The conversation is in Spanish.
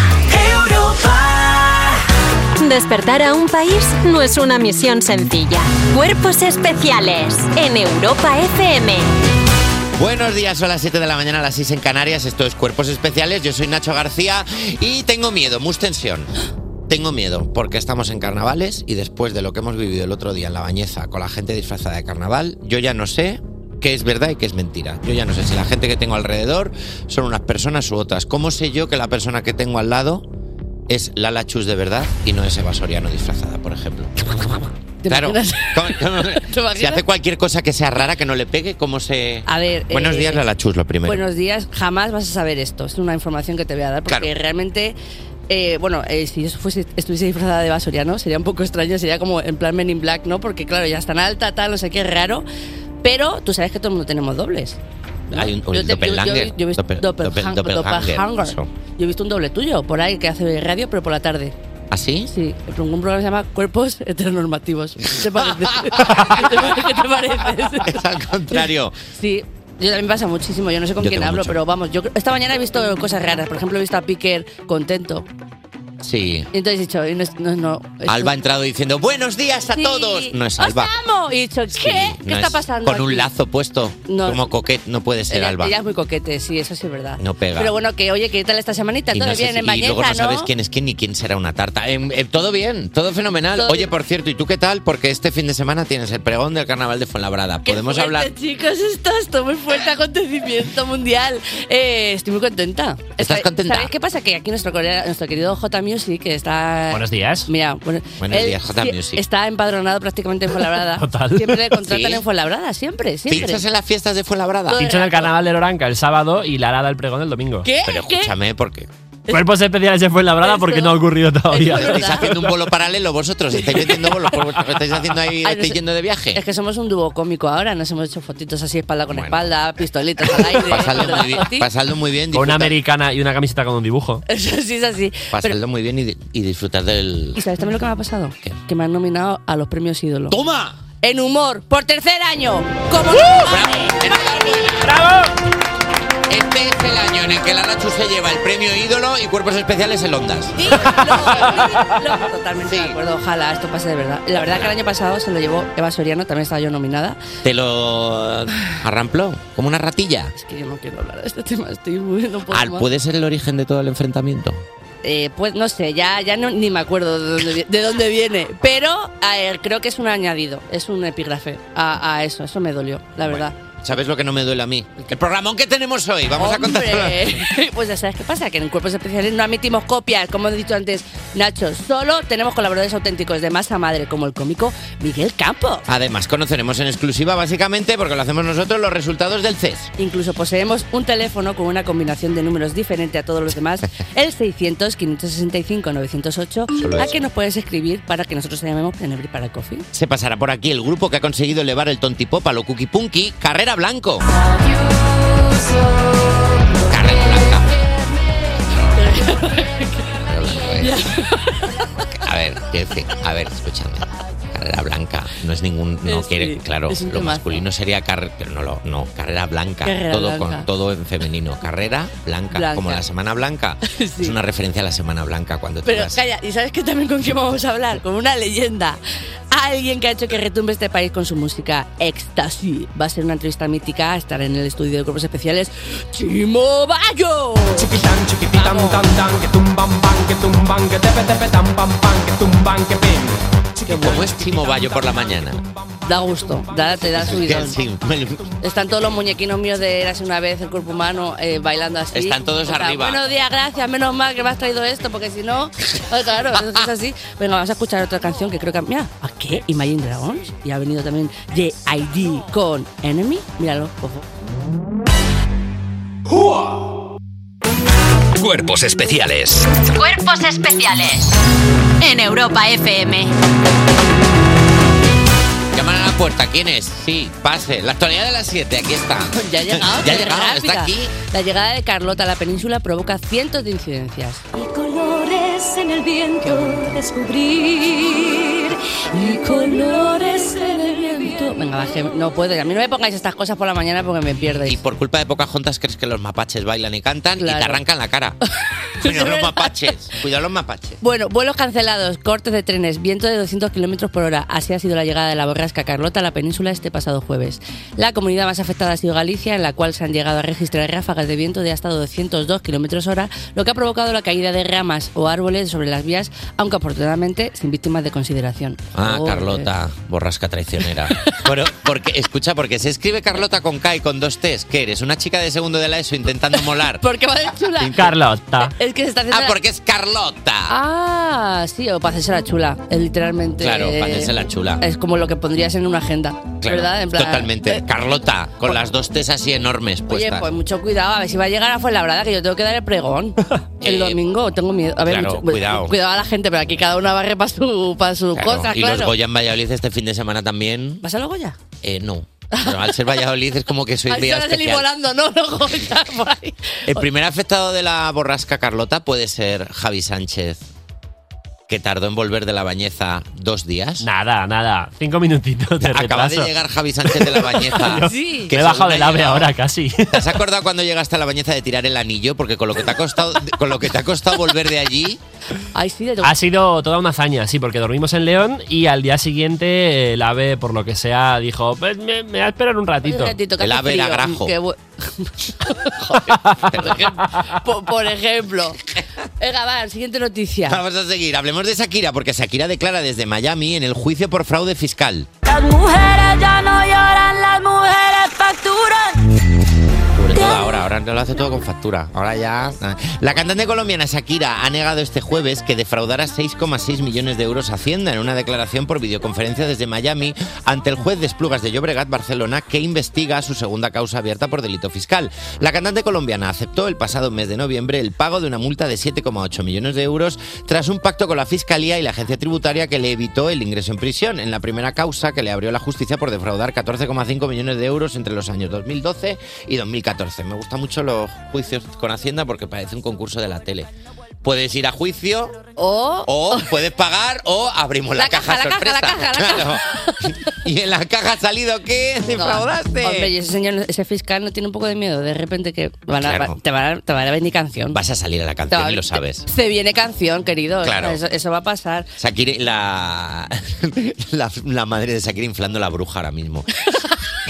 Despertar a un país no es una misión sencilla. Cuerpos especiales en Europa FM. Buenos días, son las 7 de la mañana, a las 6 en Canarias. Esto es Cuerpos Especiales. Yo soy Nacho García y tengo miedo, mus tensión. Tengo miedo porque estamos en carnavales y después de lo que hemos vivido el otro día en la bañeza con la gente disfrazada de carnaval, yo ya no sé qué es verdad y qué es mentira. Yo ya no sé si la gente que tengo alrededor son unas personas u otras. ¿Cómo sé yo que la persona que tengo al lado es Lala Chus de verdad y no es Eva Soriano disfrazada, por ejemplo? Claro. ¿Cómo- cómo- si hace cualquier cosa que sea rara, que no le pegue, ¿cómo se...? A ver. Buenos eh, días, Lala Chus, lo primero. Buenos días, jamás vas a saber esto. Es una información que te voy a dar porque Claro. realmente. eh, bueno, eh, si yo fuese, estuviese disfrazada de Basoriano sería un poco extraño, sería como en plan Men in Black, ¿no? Porque claro, ya es tan alta, tal, no sé qué, es raro. Pero tú sabes que todo el mundo tenemos dobles. Hay un, un Yo te- yo- doppelganger. yo- yo he visto Doppel- doppelhang- doppel- doppelhanger, doppelganger, eso. eso. Yo he visto un doble tuyo por ahí que hace radio, pero por la tarde. ¿Ah, sí? Sí, en un programa que se llama Cuerpos Heteronormativos. ¿Qué te parece? ¿Qué te parece? Es al contrario. Sí, yo también pasa muchísimo. Yo no sé con Yo quién tengo hablo, mucho. pero vamos, yo creo- esta mañana he visto cosas raras. Por ejemplo, he visto a Piquer contento. Sí. Y entonces he dicho, no, es- no, no, es- Alba ha entrado diciendo ¡Buenos días a Sí. todos! No es Alba. ¡Os amo! Y he dicho, ¿qué? ¿Qué No está es- pasando? Con un aquí? lazo puesto. No. Como coquet, no puede ser Ella, Alba. ella es muy coquete, sí, eso sí es verdad. No pega. Pero bueno, que oye, ¿qué tal esta semanita? Y, Todo no sé bien si- en y Bañeza, luego no sabes ¿no? quién es quién ni quién será una tarta. Em, em, todo bien, todo fenomenal. Todo Oye, bien. por cierto, ¿y tú qué tal? Porque este fin de semana tienes el pregón del carnaval de Fuenlabrada. Qué Podemos fuerte, hablar. Chicos, esto es todo muy fuerte acontecimiento mundial. Eh, estoy muy contenta. ¿Estás Sa- contenta? ¿Sabéis qué pasa? Que aquí nuestro, colega- nuestro querido J Music que está. Buenos días. Mira, bueno, Buenos él días, J Eh, sí- Music. Está empadronado prácticamente en Fuenlabrada. Total. Siempre le contratan Sí. en Fuenlabrada, siempre, siempre. ¿Pinchas en las fiestas de Fuenlabrada? Todo el Pincho en el rato. carnaval de Loranca el sábado y la arada el pregón el domingo. ¿Qué? Pero ¿Qué? escúchame, porque Cuerpos especiales en Fuenlabrada Esto- porque no ha ocurrido Esto- todavía. estáis ¿Verdad? haciendo un bolo paralelo vosotros. Estáis vendiendo bolos por vuestro- estáis haciendo ahí, Ah, no estáis sé. yendo de viaje. Es que somos un dúo cómico ahora, nos hemos hecho fotitos así espalda con Bueno. espalda, pistolitos al aire. Pasadlo otras muy bien, fotitos. pasadlo muy bien. Con una disfrutad- americana y una camiseta con un dibujo. Eso sí es así. Pero, Pasadlo muy bien y, y disfrutar del. ¿Y sabes también lo que me ha pasado? ¿Qué? Que me han nominado a los premios ídolo. ¡Toma! en humor por tercer año. Como normales. Este es el año en el que la Nachu se lleva el premio ídolo y cuerpos especiales en Ondas. Sí, lo- lo- Totalmente Sí. de acuerdo. Ojalá esto pase de verdad. La verdad que el año pasado se lo llevó Eva Soriano, también estaba yo nominada. Te lo arrampló como una ratilla. Es que yo no quiero hablar de este tema, estoy muy no puedo Al, más. Ah, puede ser el origen de todo el enfrentamiento. Eh, pues no sé, ya, ya no- ni me acuerdo de dónde, vi- de dónde viene. Pero a ver, creo que es un añadido, es un epígrafe a, a eso. Eso me dolió, la verdad. ¿Sabes lo que no me duele a mí? El programón que tenemos hoy. Vamos a contar. Hombre, Pues ya sabes qué pasa, que en cuerpos especiales no admitimos copias, como he dicho antes, Nacho. Solo tenemos colaboradores auténticos de masa madre, como el cómico Miguel Campo. Además, conoceremos en exclusiva, básicamente, porque lo hacemos nosotros, los resultados del CES. Incluso poseemos un teléfono con una combinación de números diferente a todos los demás, el 600-565-908, a que nos puedes escribir para que nosotros te llamemos Tenebri para el Coffee. Se pasará por aquí el grupo que ha conseguido elevar el tontipop a lo cookie punky, Carrera Blanco. Carrera Blanca. Carrera Blanco es- A ver, quiero decir, a ver, escúchame. Carrera Blanca no es ningún no Sí, quiere, claro, es un lo temazo. masculino sería carrera, pero no lo no, Carrera Blanca, Carrera todo Blanca. con todo en femenino, Carrera Blanca, Blanca. como la Semana Blanca. Sí. Es una referencia a la Semana Blanca cuando tú Pero vas- calla, ¿y sabes qué también con quién vamos a hablar? Con una leyenda. Alguien que ha hecho que retumbe este país con su música Ecstasy. Va a ser una entrevista mítica, estará en el estudio de cuerpos especiales Chimo Bayo. Chiquitán, chiquitán, tan, tan, que tumban, pan, que tumban, que tepe, tepe, tan, pan, pan, que tumban, que pin. ¿Cómo es Chimo Bayo por la mañana? Da gusto, da, te da subidón. Sí, me- Están todos los muñequinos míos de Eras una vez el cuerpo humano eh, bailando así. Están todos arriba. Buenos días, gracias. Menos mal que me has traído esto, porque si no. pues claro, entonces así. Venga, vamos a escuchar otra canción que creo que. Mira, ¿a qué? Imagine Dragons. Y ha venido también The ID con Enemy. Míralo, ojo. Cuerpos especiales Cuerpos especiales en Europa FM. Llaman a la puerta, ¿quién es? Sí, pase. La actualidad de las 7, aquí está. Ya ha llegado, ya ha qué llegado, rápida. está aquí. La llegada de Carlota a la península provoca cientos de incidencias. Y colores en el viento descubrir. Y colores en el viento yo, venga, baje, no puedo. A mí no me pongáis estas cosas por la mañana porque me pierdes. Y por culpa de Pocahontas crees que los mapaches bailan y cantan y te Claro. arrancan la cara. Cuidado los mapaches, cuidado los mapaches. Bueno, vuelos cancelados, cortes de trenes, viento de 200 kilómetros por hora. Así ha sido la llegada de la borrasca Carlota a la península este pasado jueves. La comunidad más afectada ha sido Galicia, en la cual se han llegado a registrar ráfagas de viento de hasta 202 kilómetros hora, lo que ha provocado la caída de ramas o árboles sobre las vías, aunque afortunadamente sin víctimas de consideración. Ah, Oh, Carlota, borrasca traicionera. Pero, porque, escucha, porque se escribe Carlota con K y con dos T's, que eres una chica de segundo de la ESO intentando molar. Porque va de chula. Carlota. Es que se está haciendo. Ah, porque es Carlota. Ah, sí, o para hacerse la chula. Es literalmente. Claro, para hacerse la chula. Eh, Es como lo que pondrías en una agenda. Claro, ¿Verdad? En plan, totalmente. eh, Carlota, con las dos T's así enormes Oye, puestas. pues mucho cuidado, a ver si va a llegar a Fuenlabrada, que yo tengo que dar el pregón. El Eh, domingo, tengo miedo. A ver, claro, mucho- cuidado. cuidado a la gente, pero aquí cada una barre para su, para su Claro, cosa, y los claro. Goya en Valladolid este fin de semana también, ¿Vas a los Goya? eh, no. Pero al ser Valladolid es como que soy Ahí día están especial. volando, ¿no? Los Goya, por ahí. El primer afectado de la borrasca Carlota puede ser Javi Sánchez, que tardó en volver de la bañeza dos días. Nada, nada. Cinco minutitos de Acaba retraso. de llegar Javi Sánchez de la bañeza. Sí. Me he bajado del ave ahora casi. ¿Te has acordado cuando llegaste a la bañeza de tirar el anillo? Porque con lo que te ha costado, con lo que te ha costado volver de allí, Ay, sí, de Ha sido toda una hazaña, sí, porque dormimos en León y al día siguiente el ave, por lo que sea, dijo, pues me, me va a esperar un ratito. Un ratito, que El hace ave era frío. grajo. Qué bu- Joder, por, ejemplo, por, por ejemplo. Venga, va, siguiente noticia. Vamos a seguir. Hablemos de Shakira, porque Shakira declara desde Miami en el juicio por fraude fiscal. Las mujeres ya no lloran, las mujeres facturan. Sobre todo ahora, ahora no lo hace todo con factura. Ahora ya. ah. La cantante colombiana Shakira ha negado este jueves que defraudara 6,6 millones de euros a Hacienda en una declaración por videoconferencia desde Miami ante el juez de Esplugas de Llobregat, Barcelona, que investiga su segunda causa abierta por delito fiscal. La cantante colombiana aceptó el pasado mes de noviembre el pago de una multa de 7,8 millones de euros tras un pacto con la Fiscalía y la Agencia Tributaria que le evitó el ingreso en prisión en la primera causa que le abrió la justicia por defraudar 14,5 millones de euros entre los años 2012 y 2014. Me gustan mucho los juicios con Hacienda porque parece un concurso de la tele. Puedes ir a juicio O o puedes pagar o abrimos la, La caja, la caja, sorpresa. la caja, la Claro. Y en la caja ha salido que defraudaste. Hombre, y ese señor, ese fiscal no tiene un poco de miedo. De repente que van a- Claro. te, van a, te van a venir canción. Vas a salir a la Te va- canción y lo sabes. te- Se viene canción, querido. Claro. Eso, eso va a pasar. Shakira, la, la, la madre de Shakira inflando la bruja ahora mismo.